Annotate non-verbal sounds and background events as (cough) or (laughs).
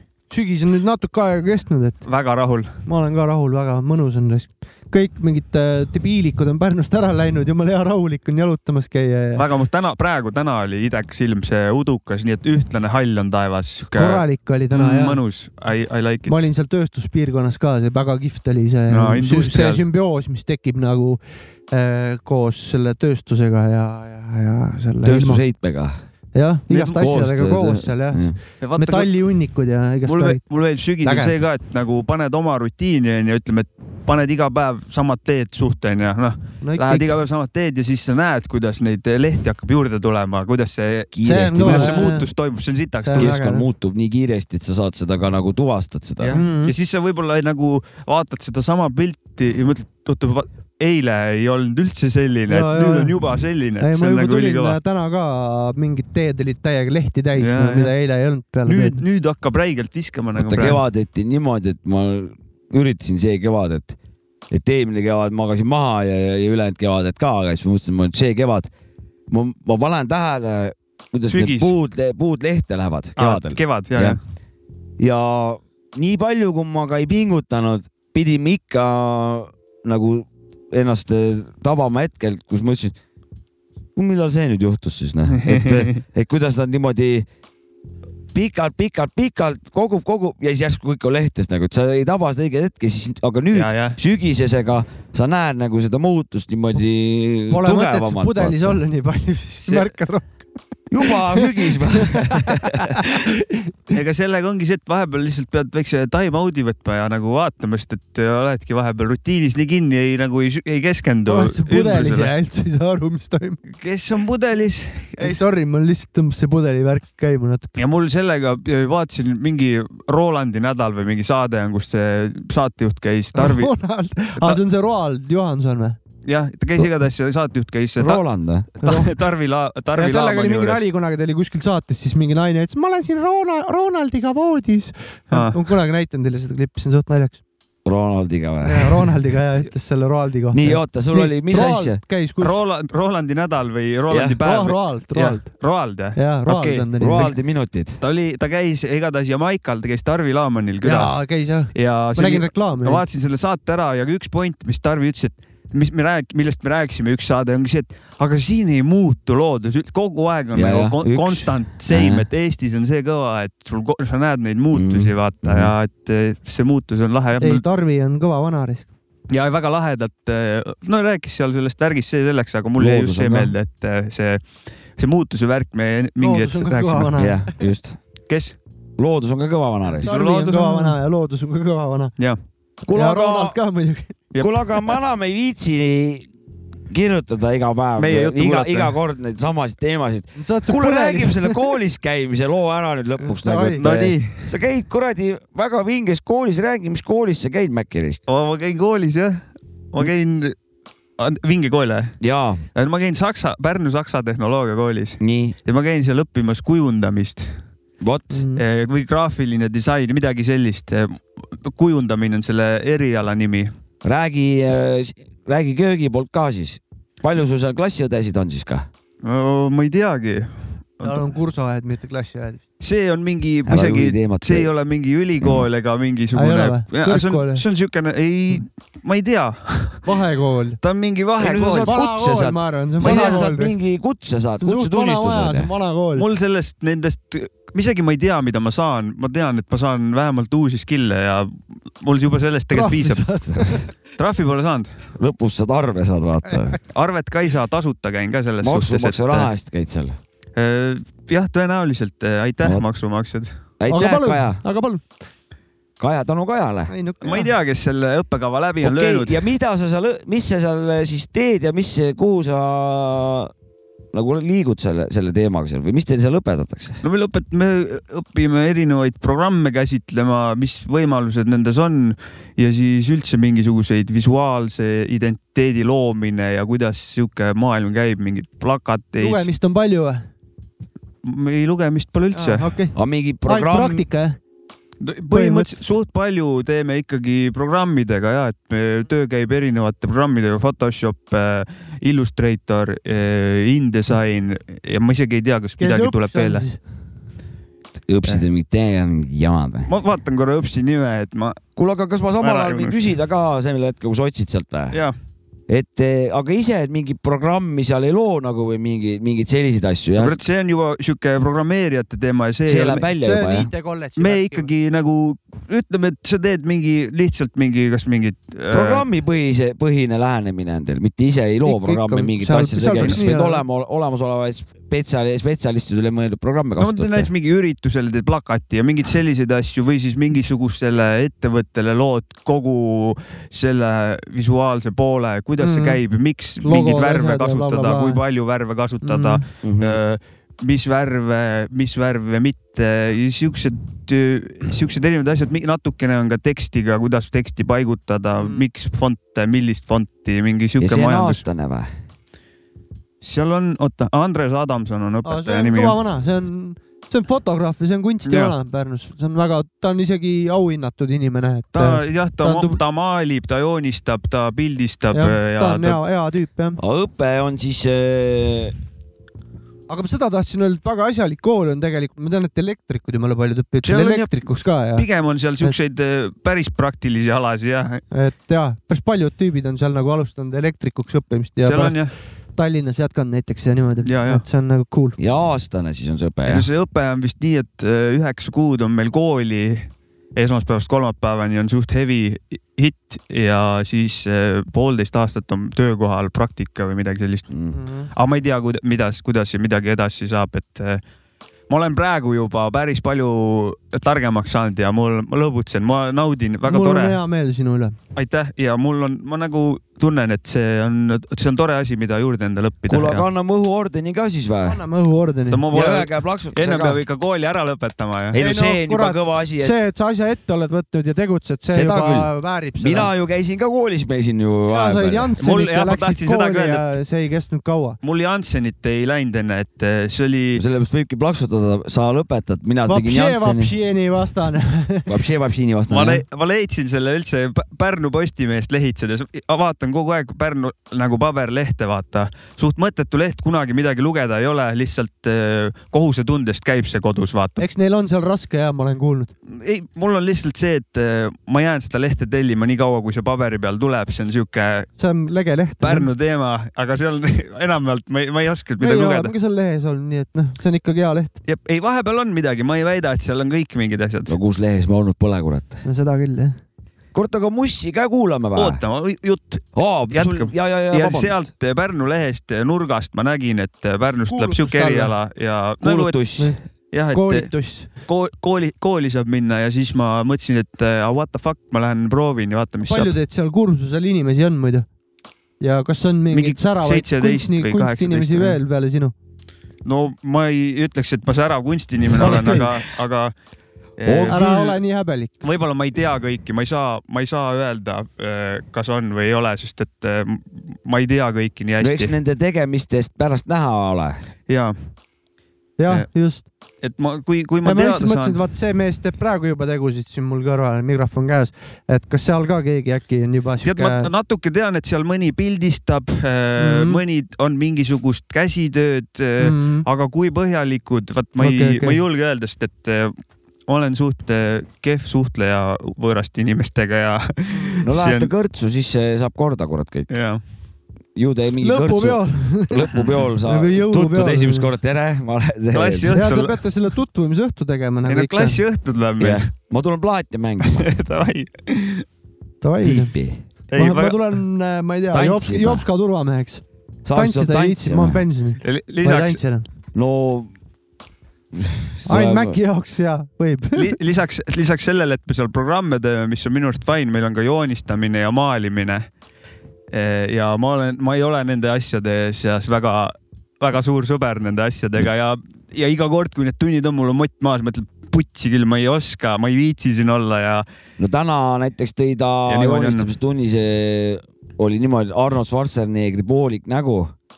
sügis on nüüd natuke aega kestnud , et väga rahul . ma olen ka rahul , väga mõnus on . kõik mingid äh, debiilikud on Pärnust ära läinud , jumala hea rahulik on jalutamas käia ja väga mu- täna , praegu täna oli idekas ilm , see udukas , nii et ühtlane hall on taevas . korralik oli täna ja mõnus , I , I like it . ma olin seal tööstuspiirkonnas ka , see väga kihvt oli see No, no, , see industrial. sümbioos , mis tekib nagu äh, koos selle tööstusega ja , ja , ja (laughs) selle tööstusheitmega . ilma- jah , igast Need asjadega koostööd, koos seal jah , metallihunnikud ja igast mul asjad . veel , mul veel sügis on Äge. see ka , et nagu paned oma rutiini onju , ütleme , et paned iga päev samad teed suhte onju , noh No ikka- lähed iga päev samad teed ja siis sa näed , kuidas neid lehti hakkab juurde tulema , kuidas see , See on kiiresti ka- kuidas see Äh, muutus toimub , see on sitaks see on tuus . väga- keskkond muutub nii kiiresti , et sa saad seda ka nagu tuvastad seda . Mhm. ja siis sa võib-olla nagu vaatad sedasama pilti ja mõtled , oota , eile ei olnud üldse selline , Jaa, et nüüd jaa. on juba selline , ei , et ma see on juba nagu tulin äh, ülikõva . täna ka , mingid teed olid täiega lehti täis , Jaa, mida jah. eile ei olnud peale nüüd teed ., nüüd hakkab räigelt viskama nagu vaata . kevadeti niimoodi , et ma üritasin see kevad , et , et eelmine kevad magasin maha ja, ja, ja ülejäänud kevadet ka , aga siis mõtlesin , et see kevad , ma , ma panen tähele , kuidas Sügis. Sügis. need puud , puud lehte lähevad kevad, kevadel . kevad ja , ja Jah. ja nii palju , kui ma ka ei pingutanud , pidime ikka nagu ennast eh, tabama hetkel , kus ma ütlesin , millal see nüüd juhtus siis noh , et , et kuidas nad niimoodi pikalt-pikalt-pikalt kogub , kogub ja siis järsku kõik on lehtes nagu , et sa ei taba seda õiget hetke , siis aga nüüd ja , ja sügisesega sa näed nagu seda muutust niimoodi Pole mõtet siis tugevamalt . pudelis olla nii palju , siis See- märkad rohkem . juba sügis , ega sellega ongi see , et vahepeal lihtsalt pead väikse time out'i võtma ja nagu vaatama , sest et oledki vahepeal rutiinis nii kinni , ei nagu ei , ei keskendu . oled sa pudelis ja üldse ei saa aru , mis toimub . kes on pudelis ei , sorry , mul lihtsalt tõmbas see pudelivärk käima natuke . ja mul sellega , vaatasin mingi Rolandi nädal või mingi saade on , kus see saatejuht käis , Tarvi , (laughs) Ronald , aa , see on see Roald Johanson või ? jah , ta käis igatahes , saatejuht käis ta, Roland või ? ta, Tarvi La- , ja Tarvi sellega oli Laamani mingi juures . nali kunagi , ta oli kuskil saates , siis mingi naine ütles , ma olen siin Roona- , Ronaldiga voodis . ma Aa. olen kunagi näitanud teile seda klippi , see on suht naljakas . Ronaldiga (laughs) või ? Ronaldiga ja ütles selle Roaldi kohta . nii , oota , sul oli , mis asja ?? käis kus ? Roland , Rolandi nädal või Rolandi Jah. päev Roald ,? Roald , jah Roald ,, Roald jah ? jaa , Roald Okei, on ta nimi . Roaldi minutid . ta oli , ta käis igatahes Jamaikal , ta käis Tarvi Laamanil külas jaa , käis jah . ja, ja ma nägin reklaami ma . vaatasin selle saate ära ja üks point , mis Tarvi ütles , et mis me rääk- , millest me rääkisime , üks saade ongi see , et aga siin ei muutu loodus , kogu aeg on Ja, nagu jah, kon- üks. constant same , Jah. et Eestis on see kõva , et sul , sa näed neid muutusi mm. , vaata Mhm. ja et eh, see muutus on lahe ei , Tarvi on kõva vanaris . ja väga lahedalt , no rääkis seal sellest värgist , see selleks , aga mulle jäi Loodus just on see ka. meelde , et eh, see , see muutuse värk , me mingi loodus on hetk ka kõva rääkisime . vana . jah , just . kes ? loodus on ka kõva vanareis . Tarvi on Loodus kõva on- vana ja loodus on ka kõva vana . kuule , ja aga Ronald , ka muidugi . Jep. kuule , aga me enam ei viitsi kirjutada iga päev Meie , juttu iga , kuulata. iga kord neid samasid teemasid . sa oled see kuule , räägime põdelis . selle koolis käimise loo ära nüüd lõpuks Davai. nagu . No Nonii , sa käid kuradi väga vinges koolis , räägi , mis koolis sa käid , Mäkkeri ? ma käin koolis jah , ma käin , Ah, vinge kool jah ? jaa , ma käin Saksa , Pärnu Saksa tehnoloogiakoolis nii , ja ma käin seal õppimas kujundamist vot . eh, või graafiline disain , midagi sellist . kujundamine on selle eriala nimi . räägi , räägi köögi poolt ka siis . palju sul seal klassiõdesid on siis ka ? ma ei teagi . tal on kursuaed , mitte klassiaed . see on mingi Ära juhi isegi , teemat. Mm. see ei ole mingi ülikool ega Aa, ei mingisugune ole või? , see Kõrgkool, on , jah? see on siukene , ei , ma ei tea , vahekool . ta on mingi Ei, no sa vahekool saad- . kutse vanakool , saad. ma arvan , see on ma tean , et sa vanakool . mingi kutse saad , see on suht vana maja , kutsetunnistused see . on vana kool . mul sellest , nendest , isegi ma ei tea , mida ma saan , ma tean , et ma saan vähemalt uusi skill'e ja mul juba sellest tegelikult piisab . piisab . trahvi pole saanud , lõpus saad arve , saad (laughs) vaata . arvet ka ei saa , tasuta käin ka selles suhtes , maksumaksja raha eest käid seal . et jah , tõenäoliselt eh, aitäh Vot. no. , maksumaksjad . aga aitäh , palun Kaja ., aga palun . Kaja , tänu Kajale . ma ei tea , kes selle õppekava läbi on okei löönud , ja mida sa seal , mis sa seal eh, siis teed ja mis , kuhu sa nagu liigud selle , selle teemaga seal või mis teil seal õpetatakse ? no me lõpetame , õpime erinevaid programme käsitlema , mis võimalused nendes on ja siis üldse mingisuguseid visuaalse identiteedi loomine ja kuidas sihuke maailm käib , mingid plakateid , lugemist on palju või ? ei lugemist pole üldse . okei . aga mingi ainult programm , praktika jah ? põhimõtteliselt suht palju teeme ikkagi programmidega ja et me- töö käib erinevate programmidega , Photoshop , Illustrator , InDesign ja ma isegi ei tea , kas midagi tuleb veel . õppisid või mingit tee , mingid jamad või ? ma vaatan korra õpsi nime , et ma , kuule , aga kas ma samal Ära ajal võin unusta. küsida ka sel hetkel , kui sa otsid sealt või ? jaa , et eh, aga ise mingit programmi seal ei loo nagu või mingi , mingeid selliseid asju jah ? kurat , see on juba sihuke programmeerijate teema ja see, see läheb välja see juba on jah ? IT-kolledž . me ikkagi nagu ütleme , et sa teed mingi lihtsalt mingi , kas mingit äh, programmipõhise , põhine lähenemine on teil , mitte ise ei loo Ikka, programmi ikka. mingit Seal- asja seal peaks tegemist , nii vaid olema. olema , olemasolevaid spetsiali- , spetsialistidele mõeldud programme no te näiteks kasutate . mingi üritusele teed plakati ja mingeid selliseid asju või siis mingisugustele ettevõttele lood kogu selle visuaalse poole , kuidas see Mhm. käib , miks Logo mingeid asjad ja värve kasutada blablabla. , kui palju värve Mm. kasutada , mm-hmm. Äh, mis värve , mis värve mitte , siuksed , siuksed erinevad asjad , natukene on ka tekstiga , kuidas teksti paigutada , Mhm. miks fonte , millist fonti , mingi ja siuke see on Äh, majandus . aastane või ? seal on , oota , Andres Adamson on see õpetaja on nimi . kõva vana , see on , see on fotograaf ja see on kunstivana Pärnus , see on väga , ta on isegi auhinnatud inimene , et äh, ta jah , ta ta on , tubli- ta maalib , ta joonistab , ta pildistab jah, ja, ja ta on hea , hea tüüp jah . õpe on siis äh, aga ma seda tahtsin öelda , et väga asjalik kool on tegelikult , ma tean , et elektrikud jumala paljud õpivad Seal seal on jah- elektrikuks ka ja , pigem on seal siukseid eh, päris praktilisi alasid jah , et ja päris paljud tüübid on seal nagu alustanud elektrikuks õppimist ja seal pärast on jah , Tallinnas jätkanud näiteks ja niimoodi , Ja, ja. et see on nagu cool . ja aastane siis on see õpe jah ? see õpe on vist nii , et eh, üheksa kuud on meil kooli , esmaspäevast kolmapäevani on suht heavy hitt ja siis eh, poolteist aastat on töökohal praktika või midagi sellist . Mm. aga ma ei tea , mida , kuidas ja midagi edasi saab , et eh, ma olen praegu juba päris palju targemaks saanud ja mul , ma lõbutsen , ma naudin , väga mul tore on hea meel sinu üle . aitäh ja mul on , ma nagu tunnen , et see on , see on tore asi , mida juurde endale õppida . kuule , aga anname õhuordeni ka siis Äh. või ? anname õhuordeni . ja ma pole ühe , käe plaksutusega enne ka peab . ikka kooli ära lõpetama ja . ei no Ei no see on juba kurat, kõva asi , et see , et sa asja ette oled võtnud ja tegutsed , see Seda seda juba küll. küll. väärib seda . mina ju käisin ka koolis meil siin ju mina sain vahepeal . Mul- jah, Janssenit ja ma läksid tahtsin seda ka kooli ja öelda, see ei kestnud kaua . mul Jansenit ei läinud enne , et eh, see oli , sellepärast võibki plaksutada , sa lõpetad , mina tegin Vapšje Jansseni , Vapšjeni (laughs) vastane . Vapšje Vapšini ma vastane le- ,, ma leidsin selle üldse P- Pärnu Postimehest lehitsedes , vaatan kogu aeg Pärnu nagu paberlehte , vaata . suht mõttetu leht , kunagi midagi lugeda ei ole , lihtsalt eh, kohusetundest käib see kodus , vaata . eks neil on seal raske ja ma olen kuulnud . ei , mul on lihtsalt see , et eh, ma jään seda lehte tellima nii kaua , kui see paberi peal tuleb , see on sihuke see on lege leht . Pärnu teema , aga seal (laughs) enamjaolt ma ei , ma ei osanud midagi lugeda . midagi seal lehes olnud , nii et noh , see on ikkagi hea leht . ei , vahepeal on midagi , ma ei väida , et seal on kõik mingid asjad no . kus lehes ma olnud pole , kurat . no seda küll jah . kurat , aga Mussi ka kuulame või ? oota , ma jutt aa jätkab. , ja , ja , ja ja vabandust . sealt Pärnu lehest nurgast ma nägin , et Pärnust tuleb Kuulutus sihuke talle. eriala ja nagu, et, kuulutus . jah , et koolitus . kooli , kooli , kooli saab minna ja siis ma mõtlesin , et ah, what the fuck , ma lähen proovin ja vaatan , mis palju teid seal kursusel inimesi on muidu ? ja kas on mingeid Mingi säravaid 17 kunstni- või , 18 kunstinimesi või? veel peale sinu ? saab . no ma ei ütleks , et ma särav kunstiinimene olen , aga , aga On. eh, ära küll. ole nii häbelik . võib-olla ma ei tea kõiki , ma ei saa , ma ei saa öelda , kas on või ei ole , sest et eh, ma ei tea kõiki nii no eks hästi nende tegemistest pärast näha ole . ja jah , just . et ma , kui , kui ma, ma ma teada lihtsalt mõtlesin , saan et , vaat see mees teeb praegu juba tegusid siin mul kõrval , mikrofon käes , et kas seal ka keegi äkki on juba tead , ma siuke , natuke tean , et seal mõni pildistab mm , -hmm. Mhm. mõni on mingisugust käsitööd mm , -hmm. aga kui põhjalikud , vaat ma ei Okei, okay, , okei. okay. ma ei julge öelda , sest et eh, ma olen suht eh, kehv suhtleja võõraste inimestega ja , no See lähete on- kõrtsu , siis eh, saab korda , kurat kõik . ja ju te mingi kõrtsu , lõpupeol , lõpupeol sa Või Nagu jõulupeol. tutvud esimest korda , tere , ma olen Klassi see . õhtul- ja te peate selle tutvumisõhtu tegema ei nagu no ikka . klassiõhtud läheb meil jah , ma tulen plaati mängima , (laughs) davai . davai , tiipi . ma, ei , ma ma tulen , ma ei tea , Tantsima. jops , jopska turvameheks . tantsida ei viitsi , ma olen pensionil . ma ei lisaks , tantsi enam . no . ainult . Maci jaoks ja võib . lisaks , lisaks sellele , et me seal programme teeme , mis on minu arust fine , meil on ka joonistamine ja maalimine . ja ma olen , ma ei ole nende asjade seas väga , väga suur sõber nende asjadega ja , ja iga kord , kui need tunnid on , mul on mott maas , ma ütlen , putsi küll , ma ei oska , ma ei viitsi siin olla ja no täna näiteks tõi ta Ja niimoodi on. joonistamistunnis , oli niimoodi Arnold Schwarzeneggeri poolik nägu